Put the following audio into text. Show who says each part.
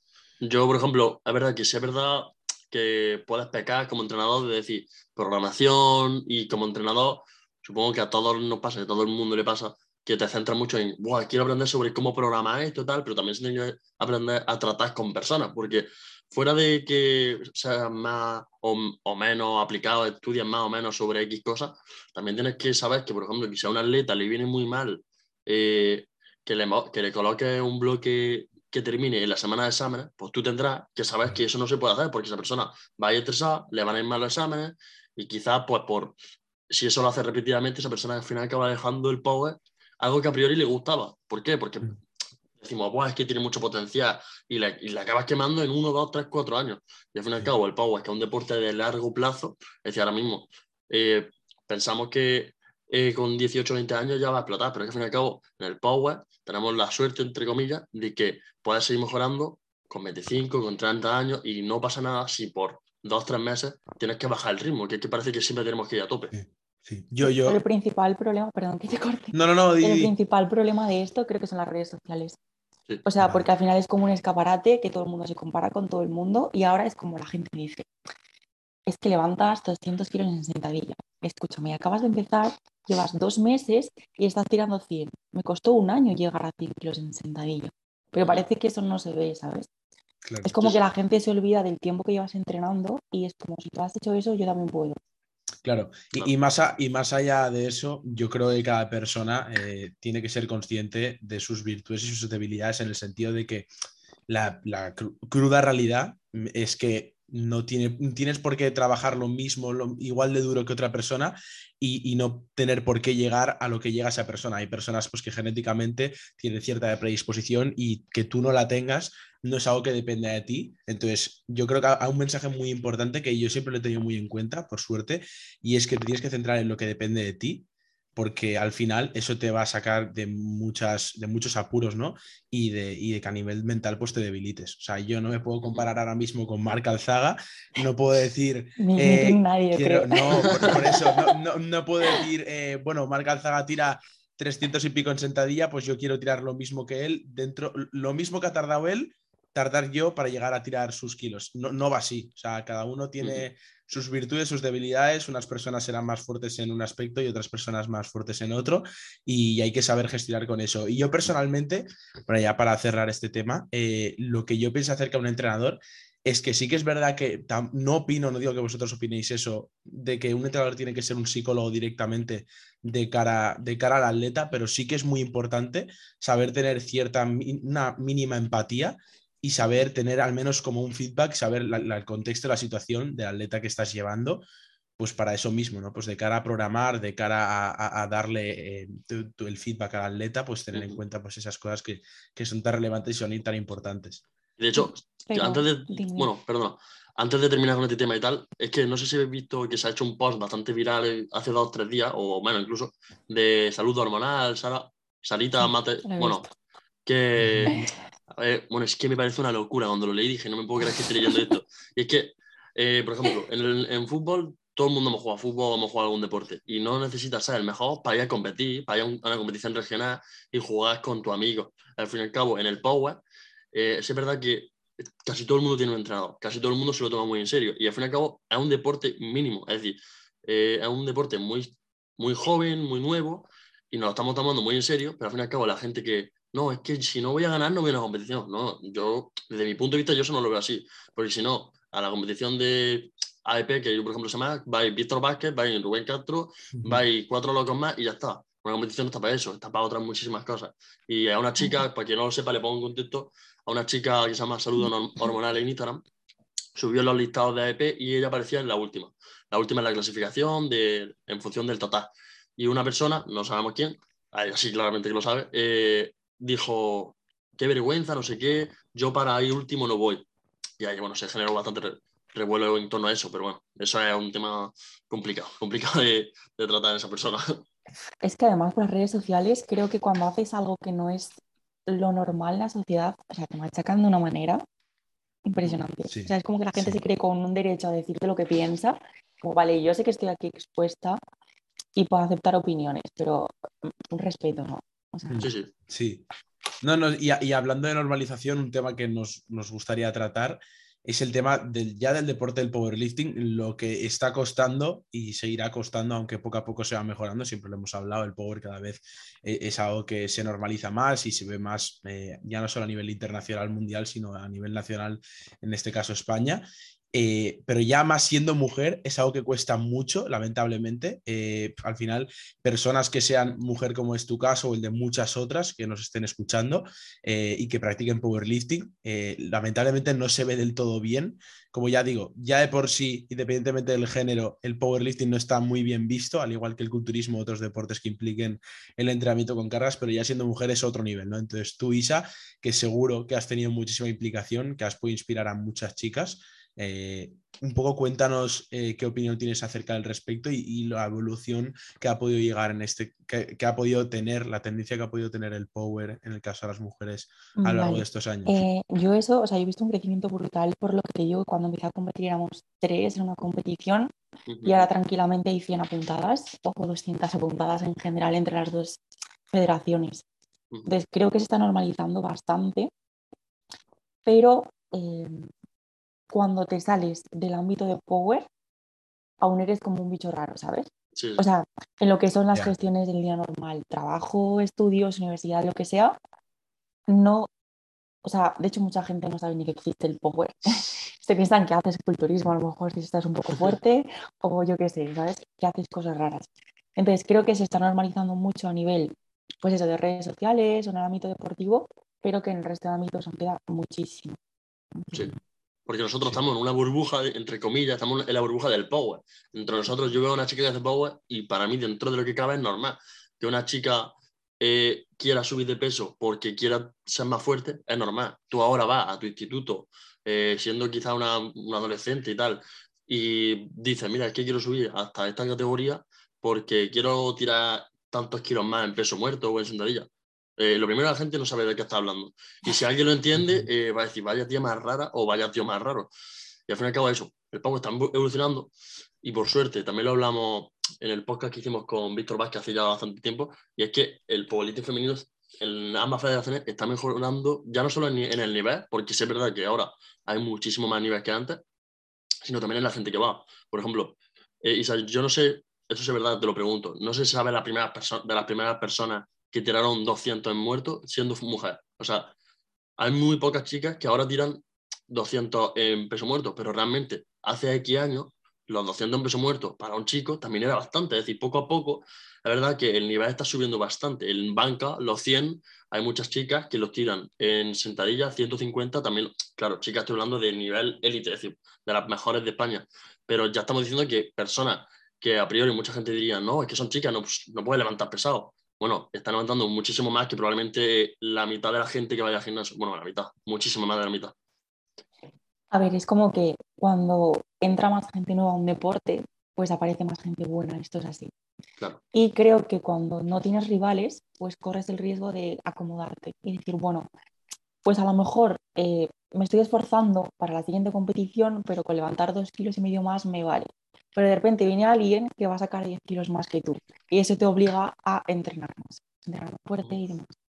Speaker 1: yo, por ejemplo, es verdad que sí es verdad que puedes pecar como entrenador de decir programación y como entrenador, supongo que a todos nos pasa, a todo el mundo le pasa, que te centras mucho en, quiero aprender sobre cómo programar esto y tal, pero también se tiene que aprender a tratar con personas, porque fuera de que seas más o, menos aplicado, estudias más o menos sobre X cosas, también tienes que saber que, por ejemplo, si a un atleta le viene muy mal eh, que, le, que le coloque un bloque que termine en la semana de exámenes, pues tú tendrás que saber que eso no se puede hacer porque esa persona va a ir estresada, le van a ir mal los exámenes y quizás, pues, por si eso lo hace repetidamente, esa persona al final acaba dejando el power algo que a priori le gustaba. ¿Por qué? Porque mm. Decimos, pues es que tiene mucho potencial y le, y acabas quemando en uno, dos, tres, cuatro años. Y al fin y al cabo, el power, que es un deporte de largo plazo, es decir, ahora mismo eh, pensamos que eh, con 18 o 20 años ya va a explotar, pero es que al fin y al cabo, en el Power tenemos la suerte, entre comillas, de que puedes seguir mejorando con 25, con 30 años y no pasa nada si por dos, tres meses tienes que bajar el ritmo, que es que parece que siempre tenemos que ir a tope.
Speaker 2: Sí. Yo, yo...
Speaker 3: El principal problema, perdón que te corte.
Speaker 2: No, no, no.
Speaker 3: El principal problema de esto creo que son las redes sociales. O sea, porque al final es como un escaparate que todo el mundo se compara con todo el mundo y ahora es como la gente dice, es que levantas 200 kilos en sentadilla. Escúchame, acabas de empezar llevas dos meses y estás tirando 100. Me costó un año llegar a 100 kilos en sentadillo, pero parece que eso no se ve, ¿sabes? Es como que la gente se olvida del tiempo que llevas entrenando y es como si tú has hecho eso, yo también puedo.
Speaker 2: Claro, y, y más, y más allá de eso, yo creo que cada persona eh, tiene que ser consciente de sus virtudes y sus debilidades en el sentido de que la, la cruda realidad es que no tiene, tienes por qué trabajar lo mismo, igual de duro que otra persona y, no tener por qué llegar a lo que llega esa persona. Hay personas pues, que genéticamente tienen cierta predisposición y que tú no la tengas no es algo que dependa de ti. Entonces, yo creo que hay un mensaje muy importante que yo siempre lo he tenido muy en cuenta, por suerte, y es que te tienes que centrar en lo que depende de ti porque al final eso te va a sacar de, muchas, de muchos apuros, ¿no? Y de, de, que a nivel mental pues te debilites. O sea, yo no me puedo comparar ahora mismo con Marc Alzaga, no puedo decir...
Speaker 3: Eh, nadie,
Speaker 2: No, por, eso, no, puedo decir, eh, bueno, Marc Alzaga tira 300 y pico en sentadilla, pues yo quiero tirar lo mismo que él, dentro, lo mismo que ha tardado él, tardar yo para llegar a tirar sus kilos. No, no va así. O sea, cada uno tiene sus virtudes, sus debilidades. Unas personas serán más fuertes en un aspecto y otras personas más fuertes en otro. Y hay que saber gestionar con eso. Y yo personalmente, para ya para cerrar este tema, eh, lo que yo pienso acerca de un entrenador es que sí que es verdad que no opino, no digo que vosotros opinéis eso, de que un entrenador tiene que ser un psicólogo directamente de cara, de cara al atleta, pero sí que es muy importante saber tener cierta, una mínima empatía y saber tener al menos como un feedback, saber el contexto de la situación del atleta que estás llevando, pues para eso mismo, ¿no? Pues de cara a programar, de cara a, darle eh, el feedback al atleta, pues tener en cuenta pues esas cosas que, son tan relevantes y son tan importantes.
Speaker 1: De hecho, antes de, bueno, perdona, antes de terminar con este tema y tal, es que no sé si habéis visto que se ha hecho un post bastante viral hace dos o tres días, o menos incluso, de salud hormonal, Sara, Sarita Mate, bueno, que bueno, es que me parece una locura. Cuando lo leí dije, no me puedo creer que esté leyendo esto. Y es que, eh, por ejemplo, en, en, fútbol, todo el mundo hemos jugado fútbol o hemos jugado algún deporte. Y no necesitas ser el mejor para ir a competir, para ir a, una competición regional y jugar con tu amigo. Al fin y al cabo, en el Power, eh, es verdad que casi todo el mundo tiene un entrenador, casi todo el mundo se lo toma muy en serio. Y al fin y al cabo, es un deporte mínimo. Es decir, eh, es un deporte muy, muy joven, muy nuevo, y nos lo estamos tomando muy en serio, pero al fin y al cabo, la gente que no, es que si no voy a ganar no voy a la competición. No, yo, desde mi punto de vista, yo eso no lo veo así. Porque si no, a la competición de AEP, que yo, por ejemplo, se llama, va Víctor Vázquez, va Rubén Castro, va cuatro locos más y ya está. Una competición no está para eso, está para otras muchísimas cosas. Y a una chica, para quien no lo sepa, le pongo en contexto, a una chica que se llama Saludo Hormonal en Instagram, subió los listados de AEP y ella aparecía en la última. La última en la clasificación de, en función del total. Y una persona, no sabemos quién, así claramente que lo sabe, eh, dijo, qué vergüenza, no sé qué, yo para ir último no voy. Y ahí, bueno, se generó bastante revuelo en torno a eso, pero bueno, eso es un tema complicado, complicado de, tratar a esa persona.
Speaker 3: Es que además por las redes sociales creo que cuando haces algo que no es lo normal en la sociedad, o sea, te machacan de una manera impresionante. O sea, es como que la gente se cree con un derecho a decirte lo que piensa, como, vale, yo sé que estoy aquí expuesta y puedo aceptar opiniones, pero un respeto, ¿no?
Speaker 1: Sí, sí.
Speaker 2: Sí. No, no, y, hablando de normalización, un tema que nos, gustaría tratar es el tema del, ya del deporte del powerlifting, lo que está costando y seguirá costando, aunque poco a poco se va mejorando, siempre lo hemos hablado, el power cada vez eh, es, algo que se normaliza más y se ve más, eh, ya no solo a nivel internacional, mundial, sino a nivel nacional, en este caso España. Eh, pero ya más siendo mujer es algo que cuesta mucho, lamentablemente. Eh, al final, personas que sean mujer como es tu caso o el de muchas otras que nos estén escuchando eh, y que practiquen powerlifting, lamentablemente no se ve del todo bien. Como ya digo, ya de por sí, independientemente del género, el powerlifting no está muy bien visto, al igual que el culturismo, otros deportes que impliquen el entrenamiento con cargas, pero ya siendo mujer es otro nivel, ¿no? Entonces tú, Isa, que seguro que has tenido muchísima implicación, que has podido inspirar a muchas chicas, eh, un poco cuéntanos eh, qué opinión tienes acerca del respecto y, la evolución que ha podido llegar en este, que, ha podido tener, la tendencia que ha podido tener el power en el caso de las mujeres a lo largo de estos años.
Speaker 3: Eh, yo eso, o sea, yo he visto un crecimiento brutal por lo que te digo, cuando empecé a competir éramos tres en una competición y ahora tranquilamente hay 100 apuntadas o 200 apuntadas en general entre las dos federaciones. Entonces creo que se está normalizando bastante, pero cuando te sales del ámbito de power, aún eres como un bicho raro, ¿sabes? O sea, en lo que son las gestiones del día normal, trabajo, estudios, universidad, lo que sea, no, o sea, de hecho mucha gente no sabe ni que existe el power. se piensan que haces culturismo, a lo mejor si estás un poco fuerte, o yo qué sé, ¿sabes? Que haces cosas raras. Entonces creo que se está normalizando mucho a nivel, pues eso, de redes sociales o en el ámbito deportivo, pero que en el resto de ámbitos aún queda muchísimo.
Speaker 1: Sí. Porque nosotros estamos en una burbuja, entre comillas, estamos en la burbuja del power. Entre nosotros yo veo a una chica que hace power y para mí dentro de lo que cabe es normal que una chica eh, quiera subir de peso porque quiera ser más fuerte, es normal. Tú ahora vas a tu instituto eh, siendo quizá una, una, adolescente y tal y dices, mira, es que quiero subir hasta esta categoría porque quiero tirar tantos kilos más en peso muerto o en sentadilla. Eh, lo primero, la gente no sabe de qué está hablando. Y si alguien lo entiende, eh, va a decir, vaya tía más rara o vaya tío más raro. Y al fin y al cabo, eso, el pago está evolucionando y por suerte, también lo hablamos en el podcast que hicimos con Víctor Vázquez hace ya bastante tiempo, y es que el powerlifting femenino en ambas federaciones está mejorando ya no solo en, el nivel, porque es verdad que ahora hay muchísimo más nivel que antes, sino también en la gente que va. Por ejemplo, eh, Isa, yo no sé, eso es verdad, te lo pregunto, no sé si sabes la primera de las primeras personas que tiraron 200 en muertos siendo mujer. O sea, hay muy pocas chicas que ahora tiran 200 en peso muerto, pero realmente hace X años los 200 en peso muerto para un chico también era bastante. Es decir, poco a poco, la verdad que el nivel está subiendo bastante. En banca, los 100, hay muchas chicas que los tiran en sentadilla, 150 también, claro, chicas estoy hablando de nivel élite, es decir, de las mejores de España. Pero ya estamos diciendo que personas que a priori mucha gente diría, no, es que son chicas, no, pues, no pueden levantar pesado bueno, están levantando muchísimo más que probablemente la mitad de la gente que vaya al gimnasio. Bueno, la mitad, muchísimo más de la mitad.
Speaker 3: A ver, es como que cuando entra más gente nueva a un deporte, pues aparece más gente buena, esto es así.
Speaker 1: Claro.
Speaker 3: Y creo que cuando no tienes rivales, pues corres el riesgo de acomodarte y decir, bueno, pues a lo mejor eh, me estoy esforzando para la siguiente competición, pero con levantar dos kilos y medio más me vale pero de repente viene alguien que va a sacar 10 kilos más que tú y eso te obliga a entrenar más, entrenar más fuerte y demás.